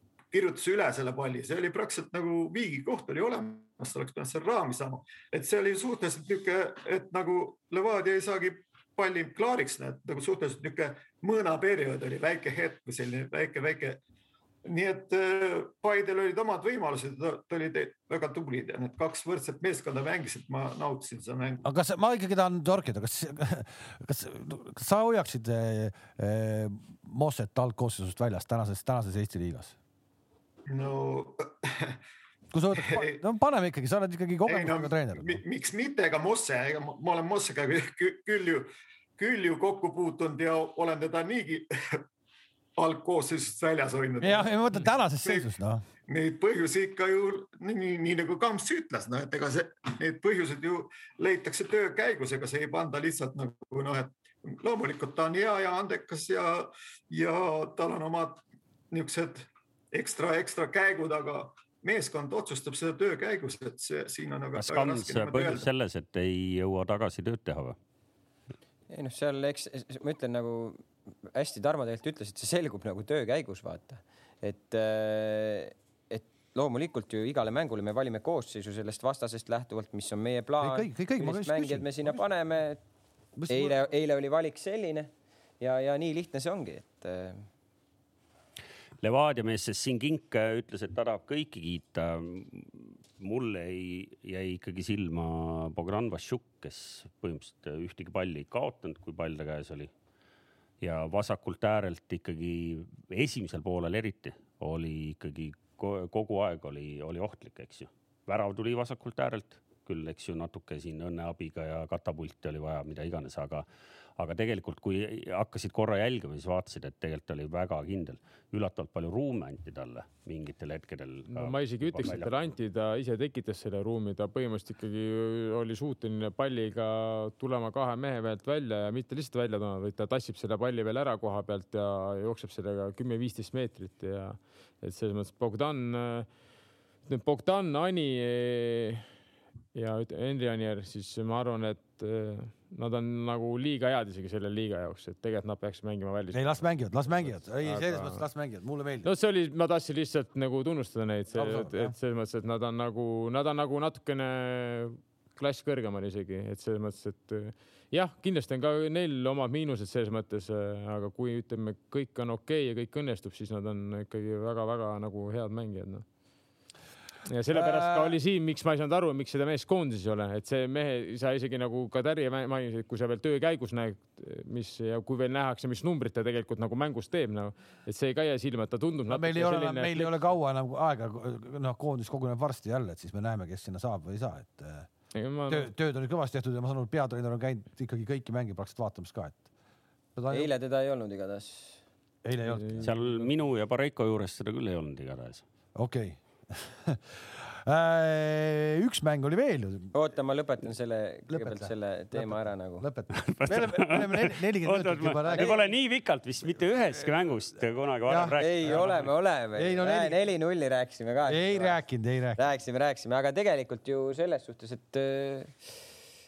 kirjutas üle selle palli, see oli praktiliselt nagu viigikoht oli olemas, oleks pidanud seal raami saama. et see oli suhteliselt niisugune, et nagu Levadia ei saagi palli klaariks, nagu suhteliselt niisugune mõõnaperiood oli, väike hetk või selline väike-väike nii et äh, Paidel olid omad võimalused, ta olid väga tublid ja need kaks võrdset meeskonda mängisid, ma nautisin seda mängu. aga kas ma ikkagi tahan torkida, kas, kas, kas sa hoiaksid eh, eh Mosset algkoosseisust väljas tänases, tänases Eesti liigas? no kui sa võtad, no paneme ikkagi, sa oled ikkagi kogemusega no, treener. miks mitte, ega Mosse, ega ma olen Mossega küll ju, küll ju kokku puutunud ja olen teda niigi algkoosseisust väljas hoidnud. jah, ja ma mõtlen tänases seisus noh. Neid põhjusi ikka ju nii, nii, nii nagu Kamps ütles, noh, et ega see, need põhjused ju leitakse töö käigus, ega see ei panda lihtsalt nagu noh, et loomulikult ta on hea ja andekas ja, ja tal on omad niisugused ekstra, ekstra käigud, aga meeskond otsustab seda töö käigus, et see siin on. kas Kams põhjus selles, et ei jõua tagasi tööd teha või? ei noh, seal eks ma ütlen nagu hästi Tarmo tegelikult ütles, et see selgub nagu töö käigus, vaata, et äh, et loomulikult ju igale mängule me valime koosseisu sellest vastasest lähtuvalt, mis on meie plaan, millist mängijad me sinna paneme. eile, eile oli valik selline ja, ja nii lihtne see ongi, et äh, Levadia mees Sin Kink ütles, et ta tahab kõiki kiita. mulle ei, jäi ikkagi silma Bogdan Vašjuk, kes põhimõtteliselt ühtegi palli ei kaotanud, kui pall ta käes oli ja vasakult äärelt ikkagi esimesel poolel eriti oli ikkagi kogu aeg oli, oli ohtlik, eks ju. värav tuli vasakult äärelt, küll, eks ju, natuke siin õnne abiga ja katapulti oli vaja, mida iganes, aga aga tegelikult, kui hakkasid korra jälgima, siis vaatasid, et tegelikult oli väga kindel. üllatavalt palju ruume anti talle mingitel hetkedel. no ma isegi ütleks, et talle anti, ta ise tekitas selle ruumi, ta põhimõtteliselt ikkagi oli suuteline palliga tulema kahe mehe pealt välja ja mitte lihtsalt välja tulema, vaid ta tassib selle palli veel ära koha pealt ja jookseb sellega kümme-viisteist meetrit ja et selles mõttes Bogdan, nüüd Bogdan, Ani ja Henri Anier, siis ma arvan, et nad on nagu liiga head isegi selle liiga jaoks, et tegelikult nad peaks mängima välis. ei, las mängivad, las mängivad, ei Aga... selles mõttes las mängivad, mulle meeldib. no see oli, ma tahtsin lihtsalt nagu tunnustada neid, et, et selles mõttes, et nad on nagu, nad on nagu natukene klass kõrgemal isegi, et selles mõttes, et jah, kindlasti on ka neil omad miinused selles mõttes, aga kui ütleme, kõik on okei okay ja kõik õnnestub, siis nad on ikkagi väga-väga nagu head mängijad, noh ja sellepärast ka oli siin, miks ma ei saanud aru, miks seda meest koondises ei ole, et see mehe, sa isegi nagu ka Terje mainis, et kui sa veel töö käigus näed, mis ja kui veel nähakse, mis numbrit ta tegelikult nagu mängus teeb, nagu, et see ka ei jää silma, et ta tundub no,. meil ei ole, meil ei ole kaua enam aega, noh, koondis koguneb varsti jälle, et siis me näeme, kes sinna saab või ei saa, et ja ma... töö, tööd on kõvasti tehtud ja ma saan aru, et peatreener on käinud ikkagi kõiki mänge praktiliselt vaatamas ka, et. eile teda ei olnud igatahes. eile ei olnud. seal minu ja Pareiko juures seda küll ei olnud igatahes. okei okay Äh, üks mäng oli veel ju. oota, ma lõpetan selle, kõigepealt selle teema lõpeta, ära nagu. lõpeta. me oleme, me oleme nelikümmend minutit juba rääkinud. me pole nii pikalt vist mitte ühestki mängust kunagi varem rääkinud. ei, oleme, oleme. No, neli-nulli rääkisime ka. ei rääkinud, ei rääkinud. rääkisime, rääkisime, aga tegelikult ju selles suhtes, et äh,